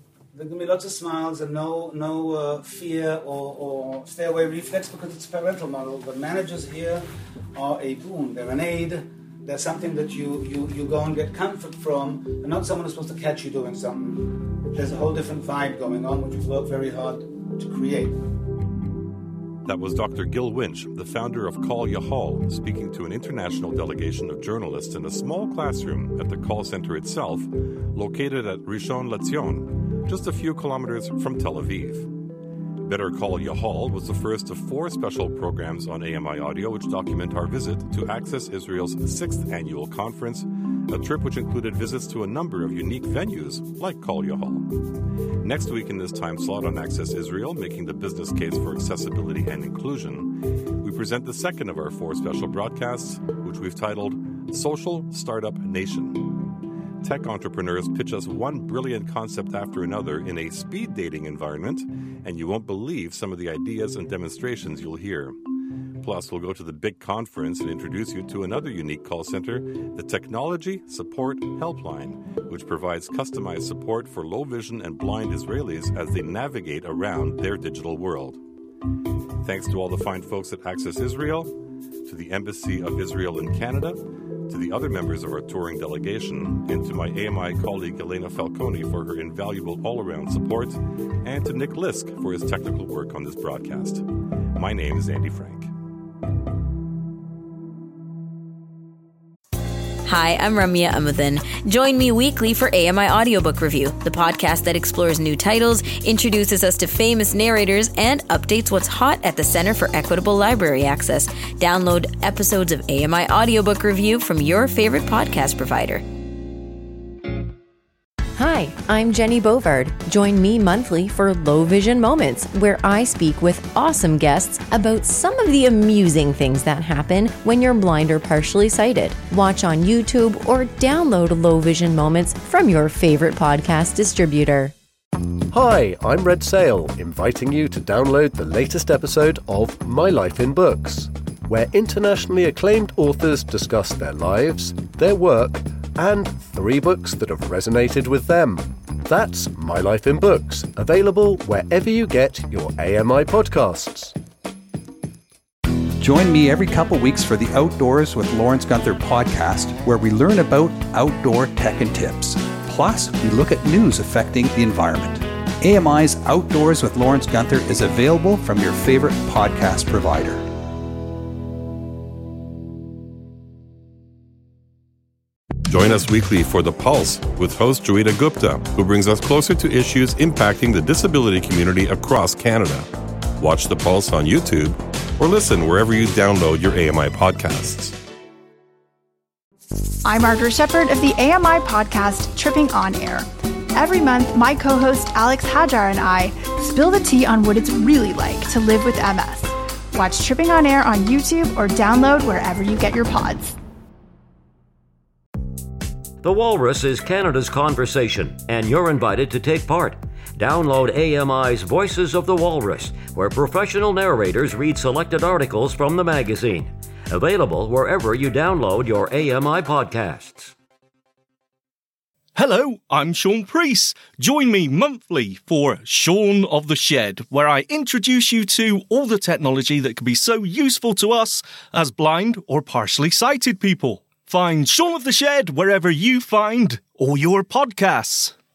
going to be lots of smiles and no no uh, fear or, or stay away reflex because it's a parental model. But managers here are a boon. They're an aid. They're something that you, you, you go and get comfort from, and not someone who's supposed to catch you doing something. There's a whole different vibe going on, which we've worked very hard to create. That was Dr. Gil Winch, the founder of Kol Yahal, speaking to an international delegation of journalists in a small classroom at the call center itself, located at Rishon LeZion, just a few kilometers from Tel Aviv. Better Kol Yahal was the first of four special programs on AMI Audio which document our visit to Access Israel's sixth annual conference, a trip which included visits to a number of unique venues like Kol Yahal. Next week in this time slot on Access Israel, making the business case for accessibility and inclusion, we present the second of our four special broadcasts, which we've titled Social Startup Nation tech entrepreneurs pitch us one brilliant concept after another in a speed dating environment, and you won't believe some of the ideas and demonstrations you'll hear. Plus, we'll go to the big conference and introduce you to another unique call center, the Technology Support Helpline, which provides customized support for low vision and blind Israelis as they navigate around their digital world. Thanks to all the fine folks at Access Israel, to the Embassy of Israel in Canada, to the other members of our touring delegation, and to my AMI colleague Elena Falcone for her invaluable all around support, and to Nick Lisk for his technical work on this broadcast. My name is Andy Frank. Hi, I'm Ramya Amuthan. Join me weekly for AMI Audiobook Review, the podcast that explores new titles, introduces us to famous narrators, and updates what's hot at the Center for Equitable Library Access. Download episodes of AMI Audiobook Review from your favorite podcast provider. Hi, I'm Jenny Bovard. Join me monthly for Low Vision Moments, where I speak with awesome guests about some of the amusing things that happen when you're blind or partially sighted. Watch on YouTube or download Low Vision Moments from your favorite podcast distributor. Hi, I'm Red Sale, inviting you to download the latest episode of My Life in Books, where internationally acclaimed authors discuss their lives, their work, and three books that have resonated with them. That's My Life in Books, available wherever you get your AMI podcasts. Join me every couple weeks for the Outdoors with Lawrence Gunther podcast, where we learn about outdoor tech and tips. Plus, we look at news affecting the environment. AMI's Outdoors with Lawrence Gunther is available from your favorite podcast provider. Join us weekly for The Pulse with host Joeita Gupta, who brings us closer to issues impacting the disability community across Canada. Watch The Pulse on YouTube or listen wherever you download your AMI podcasts. I'm Margaret Shepard of the AMI podcast Tripping On Air. Every month, my co host Alex Hajar and I spill the tea on what it's really like to live with MS. Watch Tripping On Air on YouTube or download wherever you get your pods. The Walrus is Canada's conversation, and you're invited to take part. Download AMI's Voices of the Walrus, where professional narrators read selected articles from the magazine. Available wherever you download your AMI podcasts. Hello, I'm Shaun Preece. Join me monthly for Shaun of the Shed, where I introduce you to all the technology that can be so useful to us as blind or partially sighted people. Find Shaun of the Shed wherever you find all your podcasts.